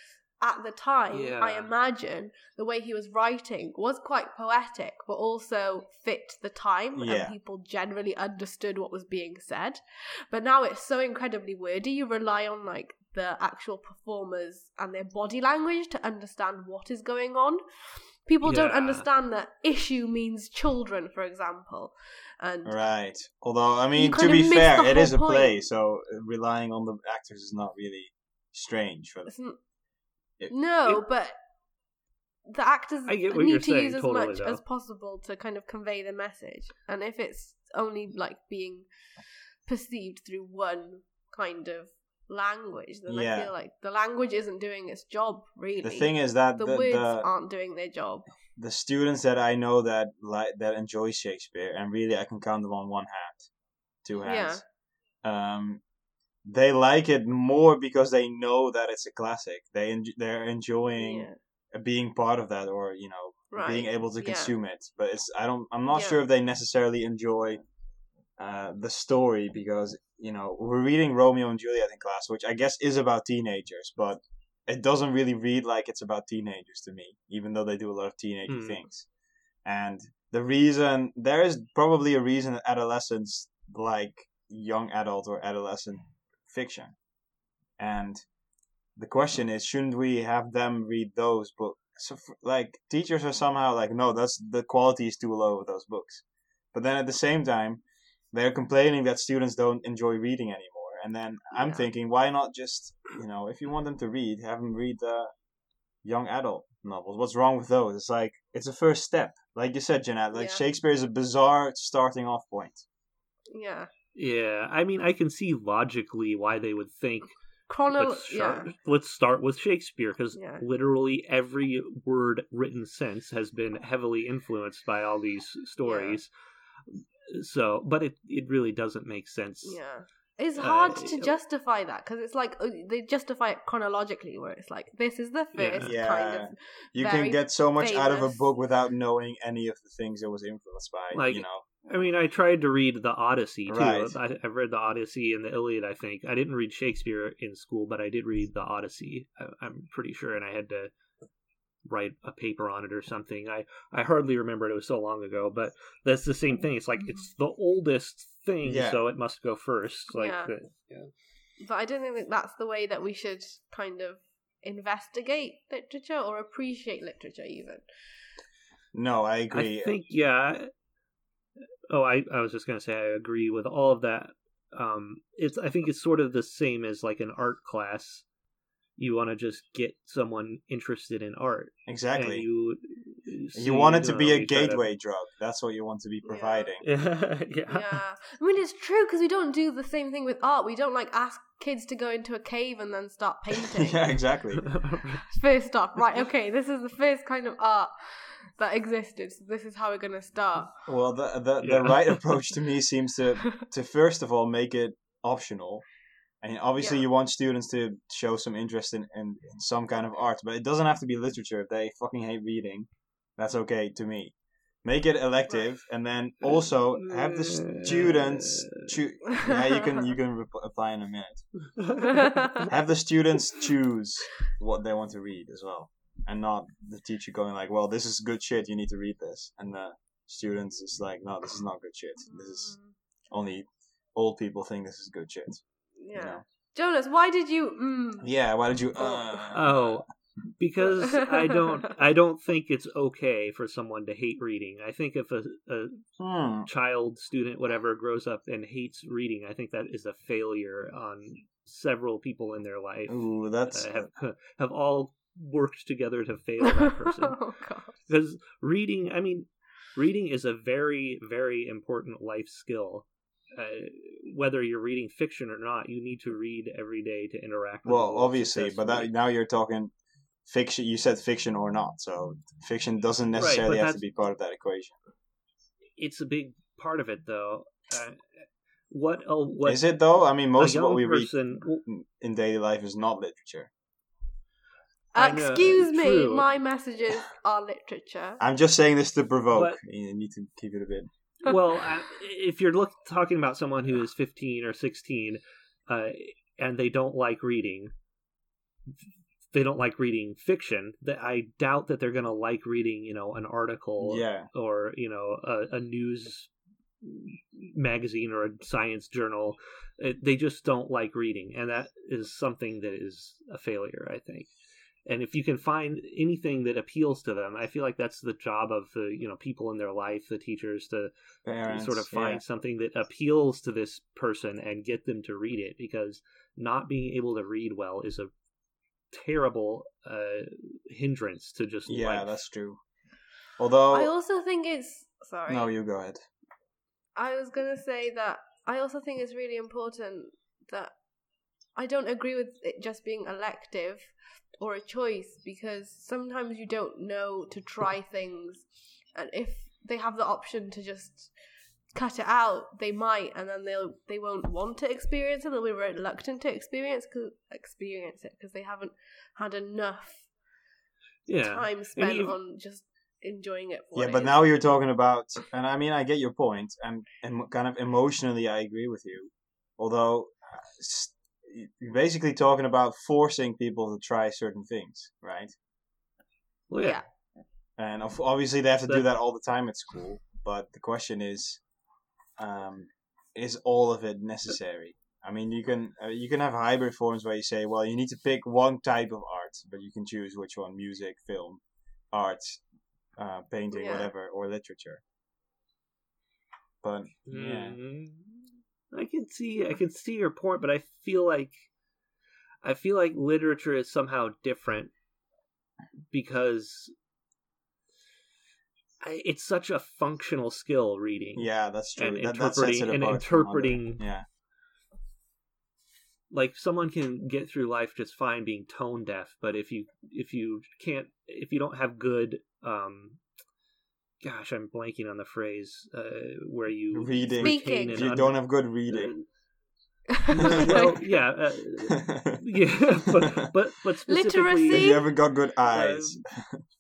at the time, I imagine the way he was writing was quite poetic, but also fit the time, Yeah. and people generally understood what was being said. But now it's so incredibly wordy, you rely on like the actual performers and their body language to understand what is going on. People don't understand that issue means children, for example. And Right. Although, I mean, to be fair, it is a whole play, so relying on the actors is not really strange for them. It- no, it- but the actors I get what need to saying, use as totally, much though. as possible to kind of convey the message. And if it's only like being perceived through one kind of language, then Yeah. I feel like the language isn't doing its job really. The thing is that the, the, words the, aren't doing their job. The students that I know that like that enjoy Shakespeare, and really I can count them on one hand, two hands. Um, they like it more because they know that it's a classic. They en- they're enjoying Yeah. being part of that, or you know, Right. being able to yeah. consume it. But it's I don't I'm not Yeah. sure if they necessarily enjoy uh, the story because you know we're reading Romeo and Juliet in class, which I guess is about teenagers, but it doesn't really read like it's about teenagers to me, even though they do a lot of teenage Hmm. things. And the reason there is probably a reason that adolescents like young adult or adolescent fiction, and the question is, shouldn't we have them read those books? So, f- like, teachers are somehow like, no, that's the quality is too low of those books. But then at the same time, they're complaining that students don't enjoy reading anymore. And then I'm thinking, why not just, you know, if you want them to read, have them read the young adult novels. What's wrong with those? It's like it's a first step, like you said, Jeanette. Like Yeah. Shakespeare is a bizarre starting off point. Yeah. Yeah, I mean, I can see logically why they would think Chrono. let's Yeah. start, let's start with Shakespeare because Yeah. literally every word written since has been heavily influenced by all these stories. So, but it it really doesn't make sense Yeah. It's Uh, hard to yeah. justify that because it's like uh, they justify it chronologically, where it's like this is the first Yeah. kind of You can get so much out of a book without knowing any of the things it was influenced by. Like, you know, I mean, I tried to read the Odyssey too. Right. I, I've read the Odyssey and the Iliad. I think I didn't read Shakespeare in school, but I did read the Odyssey. I, I'm pretty sure, and I had to write a paper on it or something. I I hardly remember it. It was so long ago, but that's the same thing. It's like it's the oldest thing, Yeah. so it must go first. Like, Yeah. the- yeah. But I don't think that that's the way that we should kind of investigate literature or appreciate literature, even. no, I agree. I think yeah. Oh, I I was just gonna say I agree with all of that. Um, it's I think it's sort of the same as like an art class. You want to just get someone interested in art, exactly. and you You want it to be a you try gateway drug. That's what you want to be Yeah. providing. yeah, Yeah. I mean, it's true because we don't do the same thing with art. We don't like ask kids to go into a cave and then start painting. yeah, exactly. First off, right, okay, this is the first kind of art that existed, so this is how we're going to start. Well, the the, Yeah. the right approach to me seems to to first of all make it optional. And obviously, Yeah. you want students to show some interest in, in, in some kind of art, but it doesn't have to be literature. If they fucking hate reading, that's okay to me. Make it elective, and then also have the students choose. Yeah, you can you can rep- apply in a minute. Have the students choose what they want to read as well, and not the teacher going like, "Well, this is good shit. You need to read this," and the students is like, "No, this is not good shit. This is only old people think this is good shit." Yeah. You know? Jonas, why did you. Mm, Yeah. Why did you? Uh, oh, because I don't I don't think it's okay for someone to hate reading. I think if a, a Hmm. child, student, whatever, grows up and hates reading, I think that is a failure on several people in their life. Ooh, that's uh, have have all worked together to fail that person. oh, Because reading, I mean, reading is a very, very important life skill. Uh, whether you're reading fiction or not, you need to read every day to interact. with well, obviously, but that, now you're talking fiction. You said fiction or not, so fiction doesn't necessarily but have to be part of that equation. it's a big part of it, though. Uh, what? Oh, what? Is it though? I mean, most of what we person, read in daily life is not literature. I know, Excuse me, true. my messages are literature. I'm just saying this to provoke. But- you need to keep it a bit. well, uh, if you're look, talking about someone who is 15 or 16, uh, and they don't like reading, they don't like reading fiction. That I doubt that they're going to like reading, you know, an article Yeah. or you know a, a news magazine or a science journal. It, they just don't like reading, and that is something that is a failure, I think. And if you can find anything that appeals to them, I feel like that's the job of the you know people in their life, the teachers, to Parents, sort of find yeah. something that appeals to this person and get them to read it. Because not being able to read well is a terrible uh, hindrance to just Yeah, life. that's true. Although, I also think it's. Sorry. no, you go ahead. I was gonna say that I also think it's really important that I don't agree with it just being elective or a choice because sometimes you don't know to try things, and if they have the option to just cut it out, they might, and then they'll they won't want to experience it. They'll be reluctant to experience cause, experience it because they haven't had enough yeah. time spent you- on just enjoying it. For Yeah, what but it now you're talking about, and I mean, I get your point, and and kind of emotionally, I agree with you. Although, uh, you're basically talking about forcing people to try certain things, right? Well, yeah. Yeah. And obviously, they have to do That- that all the time at school. But the question is, um, is all of it necessary? I mean, you can uh, you can have hybrid forms where you say, well, you need to pick one type of art, but you can choose which one: music, film, art, uh, painting, Yeah. whatever, or literature. But yeah, Mm, I can see I can see your point, but I feel like I feel like literature is somehow different because I, it's such a functional skill reading. yeah, that's true. And that, that interpreting- and apart from other- interpreting- yeah, Like someone can get through life just fine being tone deaf, but if you if you can't if you don't have good um gosh, I'm blanking on the phrase uh where you Reading. Speaking. if you un- don't have good reading, well, yeah, uh, yeah, but but but specifically, Literacy? you haven't got good eyes.